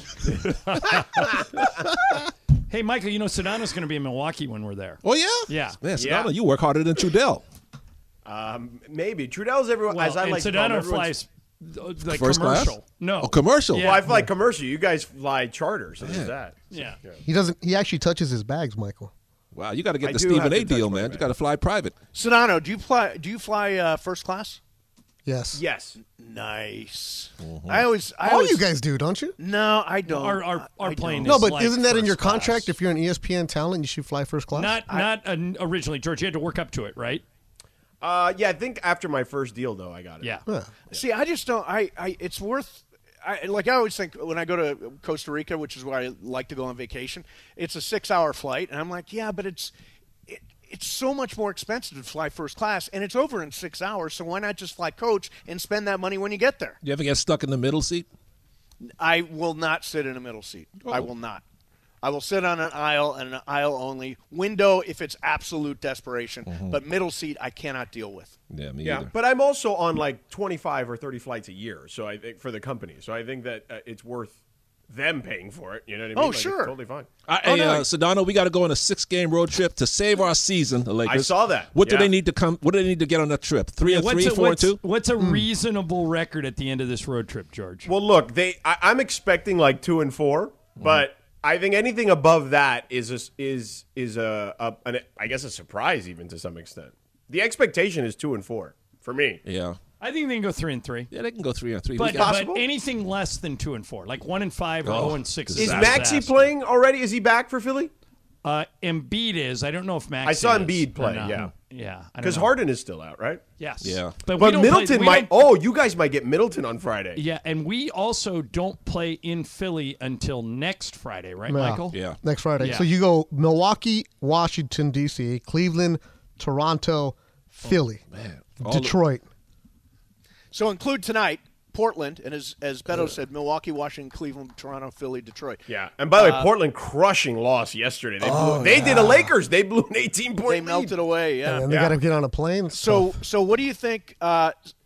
Hey, Michael, you know Sedano's going to be in Milwaukee when we're there. Oh yeah, yeah, man. Yeah. Sedano, you work harder than Trudell. Um, maybe Trudell's everyone. Well, as I and like to Sedano call him, everyone's- flies uh, like First class? commercial. No, Oh, commercial. Well, I fly commercial. You guys fly charter. So there's that. Yeah. He doesn't. He actually touches his bags, Michael. Wow, you got to get I the do Stephen have A. to touch deal, man. You got to fly private. Sedano, do you fly? Do you fly uh, first class? Yes. Yes. Nice. Mm-hmm. I always. I All always, you guys do, don't you? No, I don't. Our- our- our I plane don't. No, but isn't that in your contract? If you're an E ESPN talent, you should fly first class. not not an originally, George. You had to work up to it, right? Uh, yeah, I think after my first deal though, I got it. Yeah. See, I just don't. I, I it's worth. I, like I always think when I go to Costa Rica, which is where I like to go on vacation, it's a six-hour flight, and I'm like, yeah, but it's it, it's so much more expensive to fly first class, and it's over in six hours. So why not just fly coach and spend that money when you get there? You ever get stuck in the middle seat? I will not sit in a middle seat. Oh. I will not. I will sit on an aisle and an aisle only window if it's absolute desperation. But middle seat, I cannot deal with. Mm-hmm. Yeah, me yeah, either. but I'm also on like 25 or 30 flights a year, so I think for the company, so I think that uh, it's worth them paying for it. You know what I mean? Oh, Like, it's sure. totally fine. Uh, hey, uh, Sedano, we got to go on a six-game road trip to save our season. The Lakers. saw that. What do Yeah. they need to come? What do they need to get on that trip? Three Yeah, and what's three, a, four what's, and two. Hmm. What's a reasonable record at the end of this road trip, George? Well, look, they I, I'm expecting like two and 4 but I think anything above that is a, is is a, a an, I guess a surprise even to some extent. The expectation is two and four for me. Yeah, I think they can go three and three. Yeah, they can go three and three. But, We got- but anything less than two and four, like one and five or Oh, zero and six, Is a Maxi disaster. playing already? Is he back for Philly? Uh, Embiid is. I don't know if Maxi. I saw is or Embiid play. not. Yeah, yeah. I don't Because know. Harden is still out, right? Yes. Yeah. But Uh, we But, don't play- Middleton we might. Oh, you guys might get Middleton on Friday. Yeah, and we also don't play in Philly until next Friday, right, Yeah. Michael? Next Friday. Yeah. So you go Milwaukee, Washington D.C., Cleveland, Toronto, Philly, All the- Detroit. So include tonight Portland and as as Beto said, Milwaukee, Washington, Cleveland, Toronto, Philly, Detroit. Yeah. And by the way, Uh, Portland crushing loss yesterday. They, Oh, blew, they did yeah. a Lakers. They blew an 18 point They melted away. Yeah. And they got to get on a plane. So so what do you think? Uh,